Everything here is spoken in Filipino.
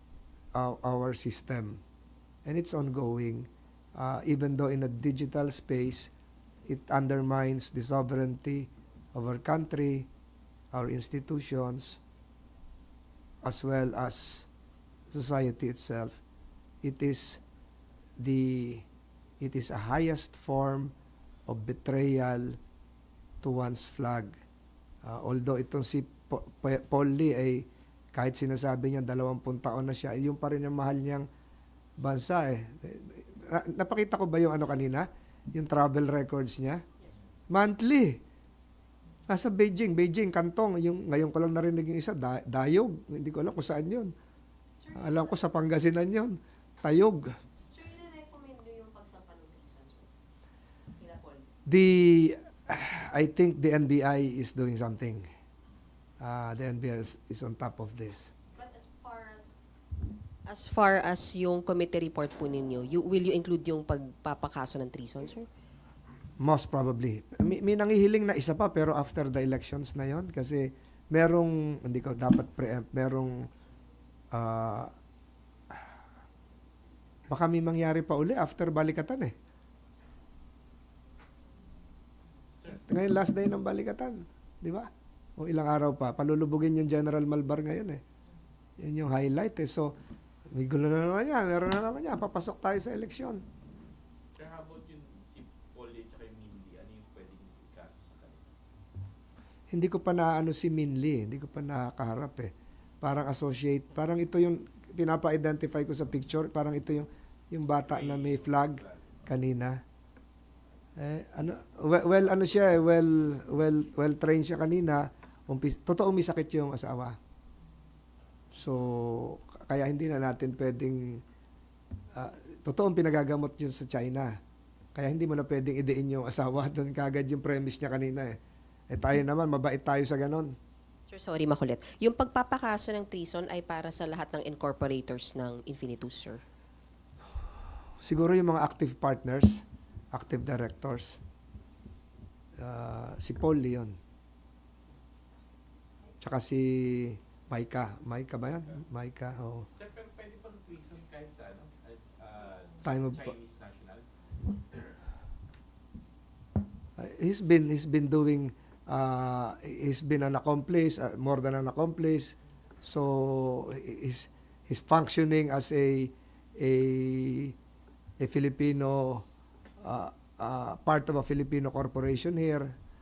our, our system. And it's ongoing. Uh, even though in a digital space, it undermines the sovereignty of our country, our institutions, as well as society itself. It is the it is a highest form of betrayal to one's flag. Uh, although itong si Po- Po- Paul Lee ay kahit sinasabi niya dalawampung taon na siya, yung pa rin yung mahal niyang bansa eh. Na- napakita ko ba yung ano kanina? Yung travel records niya? Monthly. Nasa Beijing, Beijing, Kantong. Yung, ngayon ko lang narinig yung isa, da- Dayog. Hindi ko alam kung saan yun. Alam ko sa Pangasinan yun. Tayog. Sir, ina-recommend nyo yung. The, I think the NBI is doing something. Uh, the NBI is, on top of this. But as far as far as yung committee report po ninyo, you, will you include yung pagpapakaso ng treason, sir? Most probably. May, may nangihiling na isa pa pero after the elections na yon kasi merong hindi ko dapat preempt merong ah, baka may mangyari pa uli after balikatan eh. Ngayon last day ng balikatan, di ba? O ilang araw pa, palulubugin yung General Malbar ngayon eh. Yan yung highlight eh. So, may gulo na naman yan, meron na naman yan, papasok tayo sa eleksyon. Sir, how about yung si Polly at yung Mindy? Ano yung pwedeng ikaso sa kanila? hindi ko pa naano si Minli, hindi ko pa nakakaharap eh. Parang associate, parang ito yung pinapa-identify ko sa picture, parang ito yung yung bata na may flag kanina. Eh, ano, well, well ano siya eh, well, well, well trained siya kanina. Umpis, totoo may sakit yung asawa. So, kaya hindi na natin pwedeng, ah, totoong pinagagamot yun sa China. Kaya hindi mo na pwedeng idein yung asawa doon kagad yung premise niya kanina eh. Eh tayo naman, mabait tayo sa ganon. Sir, sorry makulit. Yung pagpapakaso ng treason ay para sa lahat ng incorporators ng Infinitus, sir? Siguro yung mga active partners, active directors. Ah, si Paul Leon. Tsaka si Maika. Maika ba yan? Maika, oo. Sir, pero pwede pang treason kahit sa ano? Ah, Time of- Chinese national? Uh, he's been he's been doing uh, he's been an accomplice uh, more than an accomplice so he's he's functioning as a a a Filipino uh, uh, part of a Filipino corporation here